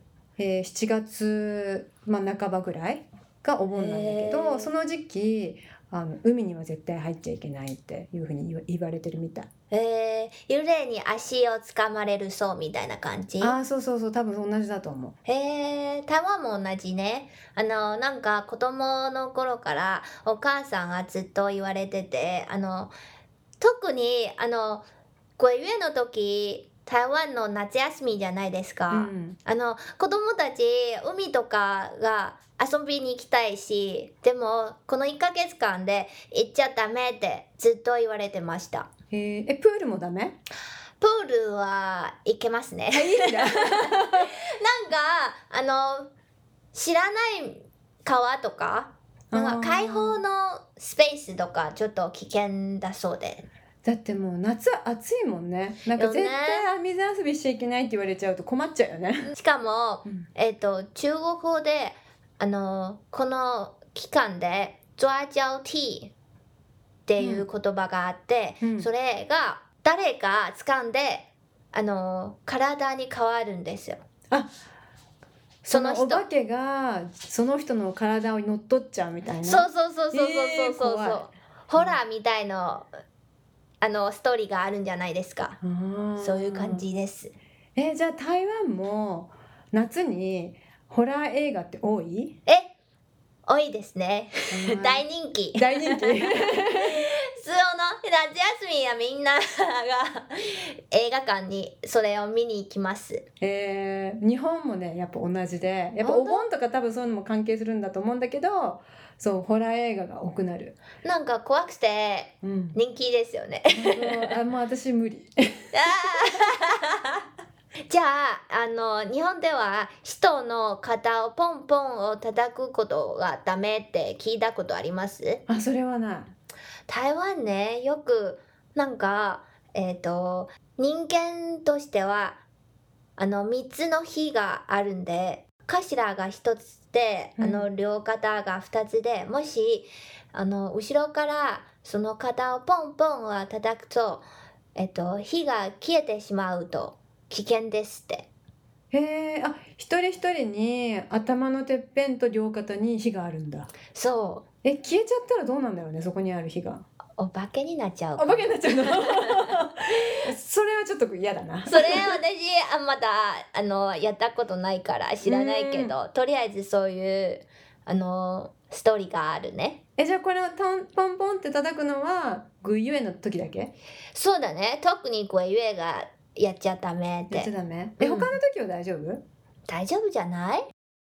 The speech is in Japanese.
えー7月、まあ、半ばぐらいがお盆なんだけへーどその時期あの海には絶対入っちゃいけないっていうふうに言わ言われてるみたいえー、幽霊に足を掴まれるそうみたいな感じああそうそうそう多分同じだと思うへえ、台湾も同じね。あの、なんか子供の頃からお母さんがずっと言われてて、あの、特に、あの、鬼月の時、台湾の夏休みじゃないですか。うんあの、子供たち、海とかが遊びに行きたいし、でも、この1ヶ月間で行っちゃダメってずっと言われてました。えーえプールもダメプールは行けますね。いいん だなんかあの知らない川とかなんか開放のスペースとかちょっと危険だそうでだってもう夏暑いもんねなんかよね絶対水遊びしちゃいけないって言われちゃうと困っちゃうよね、しかも、うんえっと中国語であのこの期間で「ジョアジャオティー」っていう言葉があって、うんそれが誰か掴んであの体に変わるんですよ。あその人お化けがその人の体を乗っ取っちゃうみたいなそうそうそうそうそうそうそうえーそう怖いホラーみたいの、あのストーリーがあるんじゃないですか、あーそういう感じですえじゃあ台湾も夏にホラー映画って多いえ多いですね 大人気 普通の大人気 夏休みはみんなが映画館にそれを見に行きますえー日本もねやっぱ同じでやっぱお盆とか多分そういうのも関係するんだと思うんだけどそうホラー映画が多くなる、なんか怖くてうん、 人気ですよねあもう私無理じゃああの日本では人の肩をポンポンを叩くことがダメって聞いたことありますあそれはない台湾ねよくなんかえっ、と人間としてはあの3つの日があるんで頭が1つであの両肩が2つで、もしあの後ろからその肩をポンポンは叩くと,、えっと火が消えてしまうと危険ですってへえあ一人一人に頭のてっぺんと両肩に火があるんだそえ消えちゃったらどうなんだろうねそこにある火がうお化けになっちゃうあ化けになっちゃ うのそれはちょっと嫌だなそれ私あまだあのやったことないから知らないけど、とりあえずそういうあのストーリーがあるねえじゃあこれをトンポンポンって叩くのはグイゆえの時だけそうだね特にこうゆえがやっちゃダメっやっちゃてダメえ、うん他の時は大丈夫大丈夫じゃない